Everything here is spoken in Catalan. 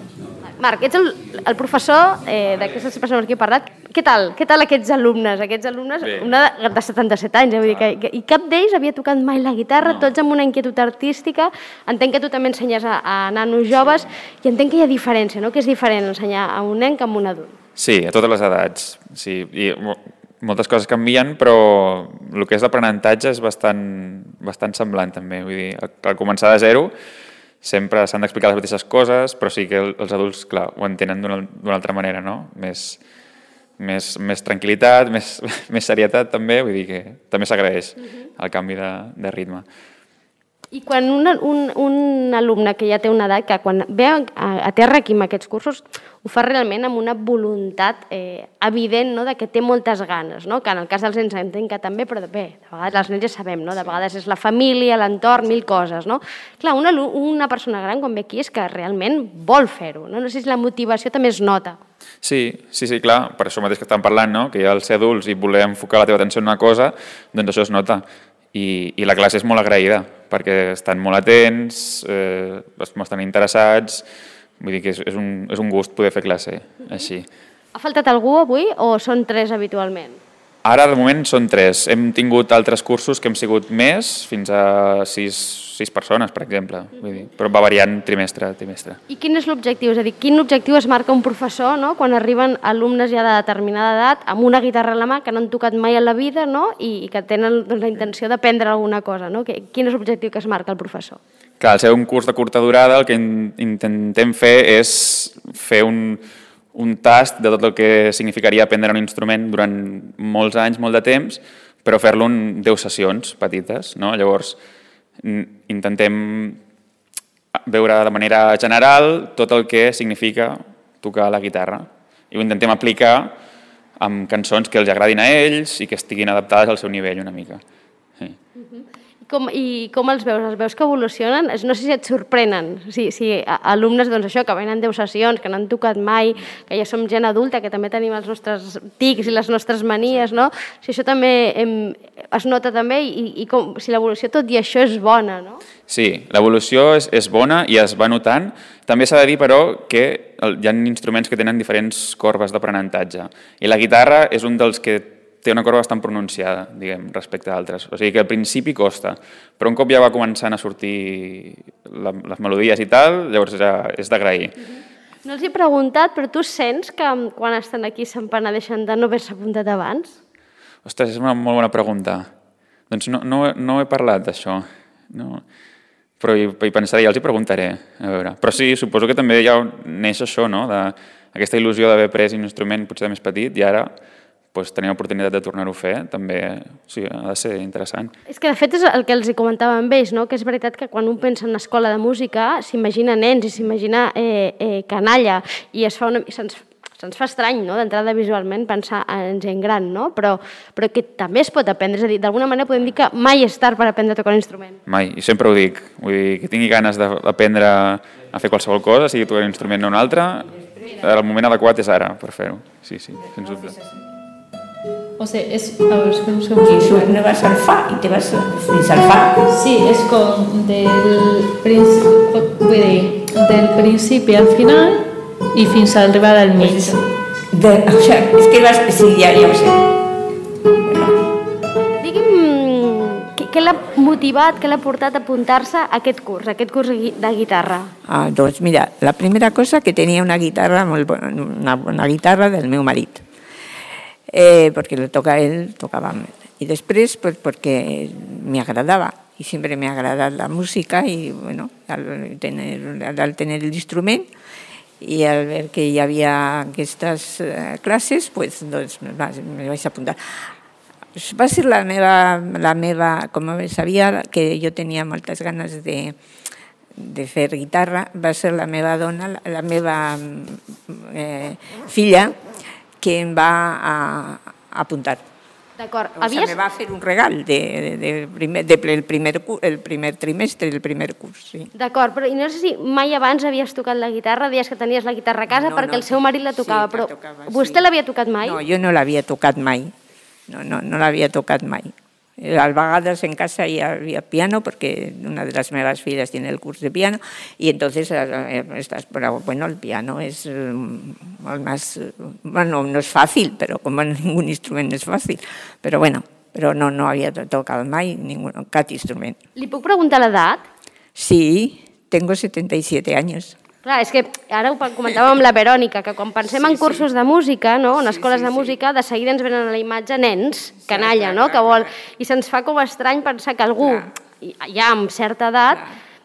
Marc, ets el, el professor eh, d'aquestes persones que he parlat. Què tal? Què tal aquests alumnes? Aquests alumnes, Bé. una de, de 77 anys, eh? Vull dir que, que, i cap d'ells havia tocat mai la guitarra, no. tots amb una inquietud artística. Entenc que tu també ensenyes a, a nanos joves i entenc que hi ha diferència, no? Que és diferent ensenyar a un nen que a un adult. Sí, a totes les edats. Sí, i mo- moltes coses canvien, però el que és l'aprenentatge és bastant, bastant semblant també. Vull dir, al començar de zero sempre s'han d'explicar les mateixes coses, però sí que el- els adults, clar, ho entenen d'una d'una altra manera, no? Més, més, més tranquil·litat, més, més serietat també, vull dir que també s'agraeix el canvi de, de ritme. I quan un, un, un alumne que ja té una edat, que quan ve a, a terra aquí amb aquests cursos, ho fa realment amb una voluntat eh, evident no? de que té moltes ganes, no? que en el cas dels nens entenc que també, però bé, de vegades els nens ja sabem, no? de vegades és la família, l'entorn, mil coses. No? Clar, una, una persona gran quan ve aquí és que realment vol fer-ho, no? no sé si la motivació també es nota. Sí, sí, sí, clar, per això mateix que estàvem parlant, no? que ja al ser adults i voler enfocar la teva atenció en una cosa, doncs això es nota. I, i la classe és molt agraïda, perquè estan molt atents, eh, estan interessats, vull dir que és, és, un, és un gust poder fer classe així. Ha faltat algú avui o són tres habitualment? Ara, de moment, són tres. Hem tingut altres cursos que hem sigut més, fins a sis, sis persones, per exemple. Vull dir, però va variant trimestre a trimestre. I quin és l'objectiu? És a dir, quin objectiu es marca un professor no? quan arriben alumnes ja de determinada edat amb una guitarra a la mà que no han tocat mai a la vida no? I, i que tenen doncs, la intenció d'aprendre alguna cosa? No? Que, quin és l'objectiu que es marca el professor? Clar, al ser un curs de curta durada, el que in- intentem fer és fer un, un tast de tot el que significaria aprendre un instrument durant molts anys, molt de temps, però fer-lo en 10 sessions petites. No? Llavors, intentem veure de manera general tot el que significa tocar la guitarra i ho intentem aplicar amb cançons que els agradin a ells i que estiguin adaptades al seu nivell una mica. Sí. I com, I com els veus? Els veus que evolucionen? No sé si et sorprenen, si, si alumnes doncs això, que venen 10 sessions, que no han tocat mai, que ja som gent adulta, que també tenim els nostres tics i les nostres manies, no? Si això també em, es nota també i, i com, si l'evolució tot i això és bona, no? Sí, l'evolució és, és bona i es va notant. També s'ha de dir, però, que hi ha instruments que tenen diferents corbes d'aprenentatge. I la guitarra és un dels que té una corba bastant pronunciada, diguem, respecte a altres. O sigui que al principi costa, però un cop ja va començant a sortir la, les melodies i tal, llavors ja és d'agrair. No els he preguntat, però tu sents que quan estan aquí se'n penedeixen de no haver-se apuntat abans? Ostres, és una molt bona pregunta. Doncs no, no, no he parlat d'això. No. Però hi, hi pensaré, ja els hi preguntaré. A veure. Però sí, suposo que també ja neix això, no? De, aquesta il·lusió d'haver pres un instrument potser més petit i ara doncs, tenir l'oportunitat de tornar-ho a fer també sí, ha de ser interessant. És que de fet és el que els hi comentava amb ells, no? que és veritat que quan un pensa en escola de música s'imagina nens i s'imagina eh, eh, canalla i es fa una... se'ns se'ns fa estrany, no?, d'entrada visualment pensar en gent gran, no? Però, però que també es pot aprendre, és a dir, d'alguna manera podem dir que mai és tard per aprendre a tocar un instrument. Mai, i sempre ho dic. Vull dir, que tingui ganes de- d'aprendre a fer qualsevol cosa, sigui tocar un instrument o un altre, el moment adequat és ara per fer-ho. Sí, sí, sens dubte. O sea, es, a un segundo. Y tú no vas al fa y te vas fins al fa. Sí, es con del, principi, del principi al final i fins a arribar al mig. Pues eso. De, o sea, es que vas... Sí, ya, ya ho sé. Bueno, Digui'm, què, l'ha motivat, què l'ha portat a apuntar-se a aquest curs, a aquest curs de guitarra? ah, doncs mira, la primera cosa que tenia una guitarra, molt bona, una, una guitarra del meu marit, eh, perquè lo toca ell, tocava amb ell. I després, pues, perquè m'agradava, i sempre m'ha agradat la música, i bueno, al tener, al tener el instrument, i al veure que hi havia aquestes eh, classes, pues, doncs, me vaig apuntar. Va ser la meva, la meva, com sabia que jo tenia moltes ganes de, de fer guitarra, va ser la meva dona, la, meva eh, filla, que em va a, a apuntar. D'acord. O sigui, me va fer un regal de, de, de primer, de, el, primer, el primer trimestre, el primer curs, sí. D'acord, però i no sé si mai abans havies tocat la guitarra, deies que tenies la guitarra a casa No, perquè no. el seu marit la tocava, Sí, però la tocava, vostè sí. l'havia tocat mai? No, jo no l'havia tocat mai. No, no, no l'havia tocat mai. Eh, A vegades en casa hi havia piano porque una de las meves filles tiene el curs de piano y entonces eh, estás, pero bueno, el piano es eh, el más, eh, bueno, no es fácil, pero como ningún instrumento es fácil, pero bueno, però no, no havia tocat mai ningún, cap instrument. Li puc preguntar l'edat? Sí, tengo 77 años. Clar, és que ara ho comentàvem amb la Verònica, que quan pensem en cursos de música, no? en escoles de música, de seguida ens venen a la imatge nens, canalla, no? que vol... I se'ns fa com estrany pensar que algú, ja amb certa edat,